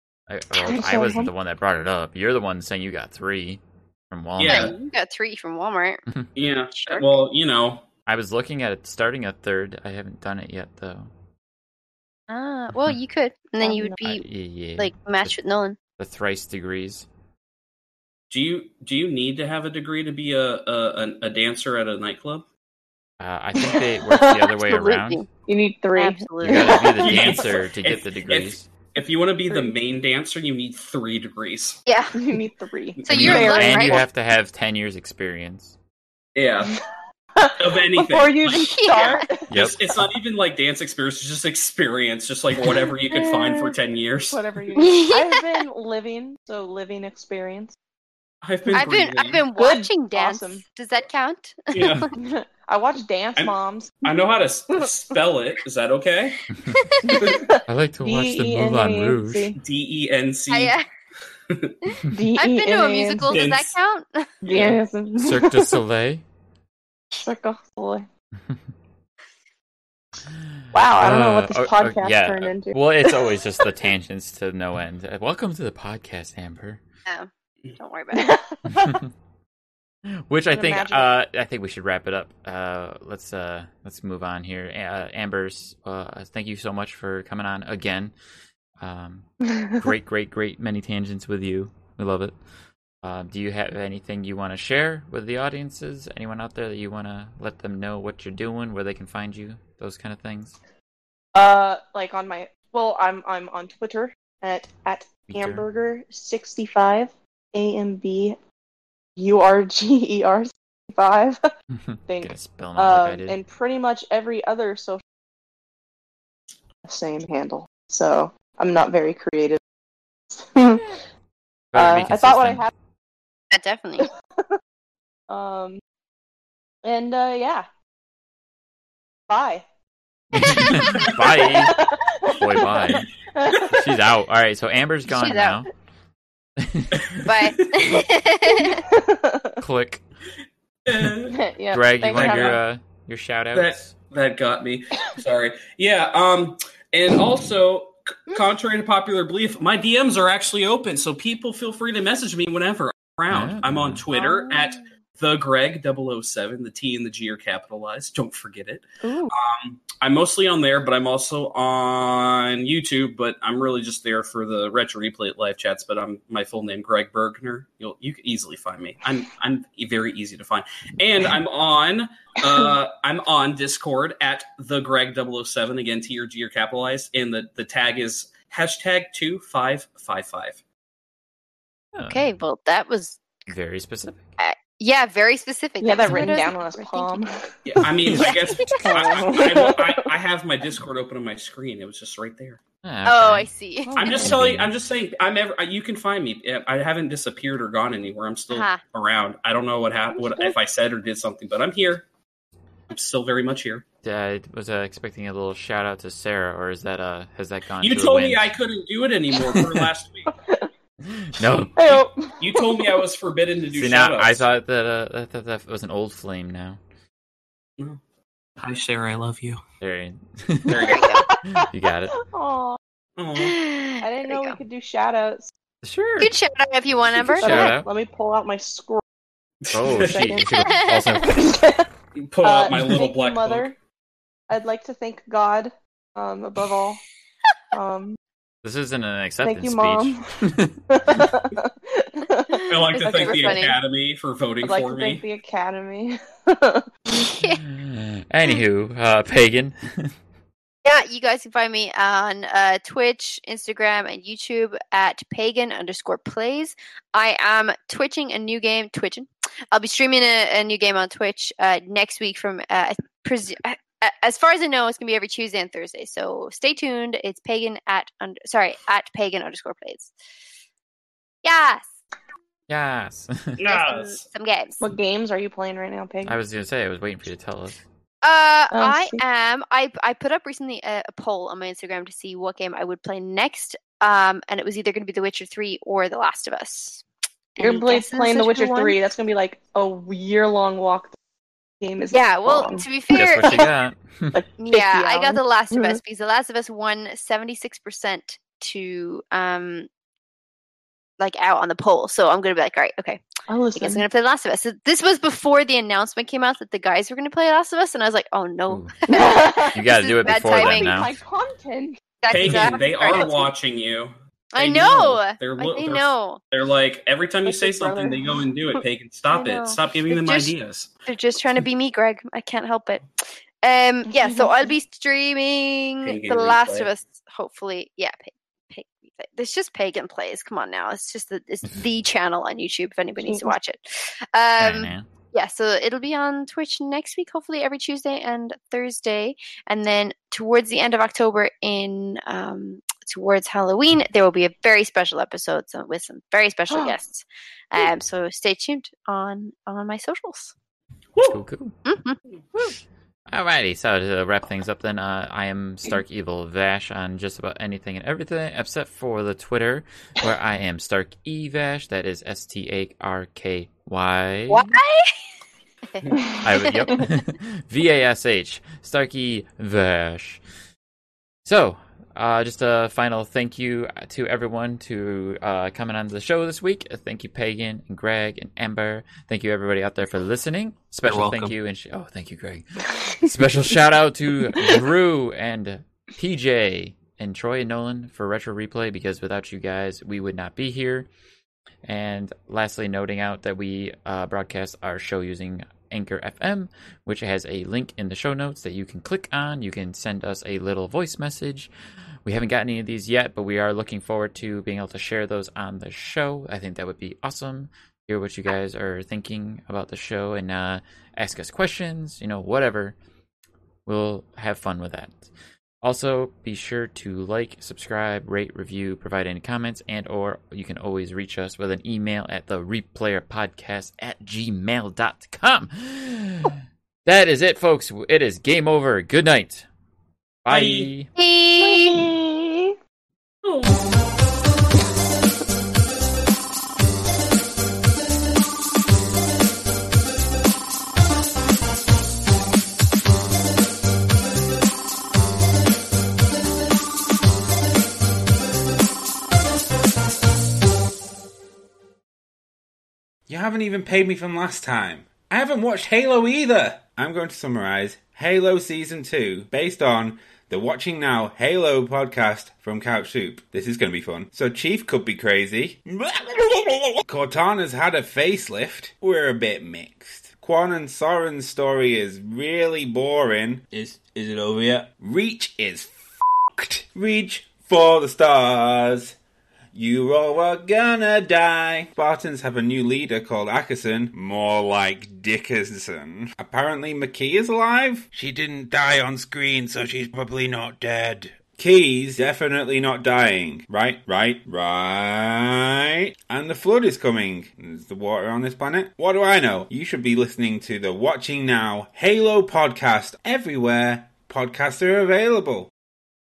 I, I'm well, I sorry, wasn't what? the one that brought it up. You're the one saying you got three from Walmart. Yeah. You got three from Walmart. Yeah. Sure. Well, you know, I was looking at starting a third. I haven't done it yet, though. Ah, well, you could, and then you would I- be yeah, like matched with Nolan. the thrice degrees. do you do you need to have a degree to be a a, a, a dancer at a nightclub? Uh, I think they work the other way around. Absolutely. You need three. You Absolutely. gotta be the Yeah. dancer to get If- the if- degrees. If you want to be the main dancer, you need three degrees. Yeah. You need three. So you're Very in luck, and you right? have to have ten years experience. Yeah. Of anything. Before you even Yeah. start. Yep. It's, it's not even like dance experience, it's just experience, just like whatever you could find for 10 years. Whatever you need. I've been living, so living experience. I've been I've been I've breathing. been watching dance. Awesome. Does that count? Yeah. I watch Dance I'm- Moms. I know how to s- spell it. Is that okay? I like to watch E the Moulin Rouge. D E N C. I, uh, D-E-N-A-N-C. I've been to a musical. Does that Dance. count? Yes. Cirque du Soleil. Circle. Wow, I don't know what this Uh, oh, oh, podcast yeah. turned into. Well, it's always just the tangents to no end. Uh, Welcome to the podcast, Amber. Don't worry about it. I Which I An think imaginary- uh, I think we should wrap it up. Uh, let's uh, let's move on here. Uh, Amber's, uh, thank you so much for coming on again. Um, great, great, great many tangents with you. We love it. Uh, do you have anything you want to share with the audiences? Anyone out there that you want to let them know what you're doing, where they can find you, those kind of things? uh, like on my well, I'm I'm on Twitter at at Peter? hamburger sixty five a m b u r g e r sixty five. think, Gotta spell 'em out like I Um, did. and pretty much every other social same handle. So I'm not very creative. uh, Better be I thought what I consistent. had. Yeah, definitely. Um, and uh, yeah. Bye. bye. Boy, bye. She's out. All right, so Amber's gone She's now. out. But Click. Eh, yeah, Greg, you thanks want for your having me. uh, your shout outs? That- that got me. Sorry. Yeah. Um. And also, c- contrary to popular belief, my DMs are actually open, so people feel free to message me whenever I'm around. Yeah. I'm on Twitter Oh. at the Greg 007. The T and the G are capitalized. Don't forget it. Ooh. Um, I'm mostly on there, but I'm also on YouTube. But I'm really just there for the retro replay live chats. But I'm my full name Greg Bergner. You'll you can easily find me. I'm I'm very easy to find, and I'm on uh, I'm on Discord at the Greg 007 again. T or G are capitalized, and the the tag is hashtag two five five five. okay, well that was Oh, Very specific. yeah, very specific. Yeah, That was what that written I was down on his looking for. palm. Yeah, I mean, I guess I, I, I, I have my Discord open on my screen. It was just right there. Ah, Oh, I see. Oh, I'm okay. just telling. I'm just saying. I'm ever. You can find me. I haven't disappeared or gone anywhere. I'm still Uh-huh. around. I don't know what happened. What if I said or did something, but I'm here. I'm still very much here. I was uh, expecting a little shout out to Sarah, or is that uh has that gone? You to told the me I couldn't do it anymore for last week. wind? no. Hey, You told me I was forbidden to do. See now, I shout-outs. thought that uh, I thought that was an old flame. Now, Hi, Sarah. I love you. there, you- There you There you go. you got it. Aw, Aw. I I didn't know we could do shout outs. Sure. Good shout out if you want, Amber. Shout out. Let me pull out my scroll. Oh, she, Second. she could also Pull out Uh, my little thank you, black mother. book. I'd like to thank God um, above all. Um, This isn't an acceptance you, Mom. speech. I'd I like to Okay, thank we're the funny. Academy for voting like for to me. thank the Academy. Anywho, uh, pagan. yeah, you guys can find me on uh, Twitch, Instagram, and YouTube at pagan underscore plays. I am twitching a new game, twitching. I'll be streaming a, a new game on Twitch uh, next week from, uh, I presu- I- I- as far as I know, it's going to be every Tuesday and Thursday. So stay tuned. It's pagan at, under, sorry, at pagan underscore plays. Yes. Yes. There's Yes. Some, some games. What games are you playing right now, Peg? I was going to say, I was waiting for you to tell us. Uh, Oh, I see. am. I I put up recently a, a poll on my Instagram to see what game I would play next. Um, and it was either going to be The Witcher Three or The Last of Us. You're Any play- guesses playing The as to Witcher one? Three. That's gonna be like a year long walk. Game is Yeah. Well, long. to be Guess fair, what you got? yeah, I got hours. The Last of Mhm. Us because The Last of Us won seventy six percent to um, like out on the poll. So I'm going to be like, all right, okay, I'll I guess I'm listen. going to play The Last of Us. So this was before the announcement came out that the guys were going to play Last of Us, and I was like, oh no, Ooh, That's you got to This is do it bad before then timing. now. my content. that's Pagan, they All right, are let's go. watching you. I They know. They're, I lo- they they're, know. they're like, every time you That's say his something, brother. they go and do it, Pagan. Stop I know. it. Stop giving It's them just- ideas. They're just trying to be me, Greg. I can't help it. Um, yeah, so I'll be streaming Pagan The Last of replay. Us. Hopefully, yeah. Pa- pa- replay. There's just pagan plays. Come on now, it's just the, it's the channel on YouTube if anybody needs to watch it. Hey, Um, man. yeah, so it'll be on Twitch next week, hopefully every Tuesday and Thursday, and then towards the end of October, in um, towards Halloween, there will be a very special episode so, with some very special guests. Um, so stay tuned on on my socials. Cool, cool. Mhm. Alrighty, so to wrap things up, then uh, I am Stark Evil Vash on just about anything and everything except for the Twitter, where I am Stark E Vash. That is S T A R K Y. Why? I would, yep. V A S H. Starkey Vash. So, uh, just a final thank you to everyone to uh, coming on the show this week. Uh, Thank you, Pagan and Greg and Amber. Thank you, everybody out there, for listening. Special welcome. thank you and sh- oh, thank you, Greg. Special shout out to Drew and PJ and Troy and Nolan for retro replay because without you guys, we would not be here. And lastly, noting out that we uh, broadcast our show using Anchor FM, which has a link in the show notes that you can click on. You can send us a little voice message. We haven't got any of these yet, but we are looking forward to being able to share those on the show. I think that would be awesome. Hear what you guys are thinking about the show and uh, ask us questions, you know, whatever. We'll have fun with that. Also, be sure to like, subscribe, rate, review, provide any comments, and or you can always reach us with an email at the replayerpodcast at gmail.com. That is it, folks. It is game over. Good night. Bye. Bye. Hey. Bye. You haven't even paid me from last time. I haven't watched Halo either. I'm going to summarize Halo Season 2 based on the Watching Now Halo podcast from Couch Soup. This is going to be fun. So, Chief could be crazy. Cortana's had a facelift. We're a bit mixed. Quan and Soren's story is really boring. Is is it over yet? Reach is fucked. Reach for the stars. You all are gonna die. Spartans have a new leader called Ackerson, more like Dickinson. Apparently, McKee is alive. She didn't die on screen, so she's probably not dead. Key's definitely not dying. Right, right, right. And the flood is coming. Is the water on this planet? What do I know? You should be listening to the Watching Now Halo podcast everywhere podcasts are available.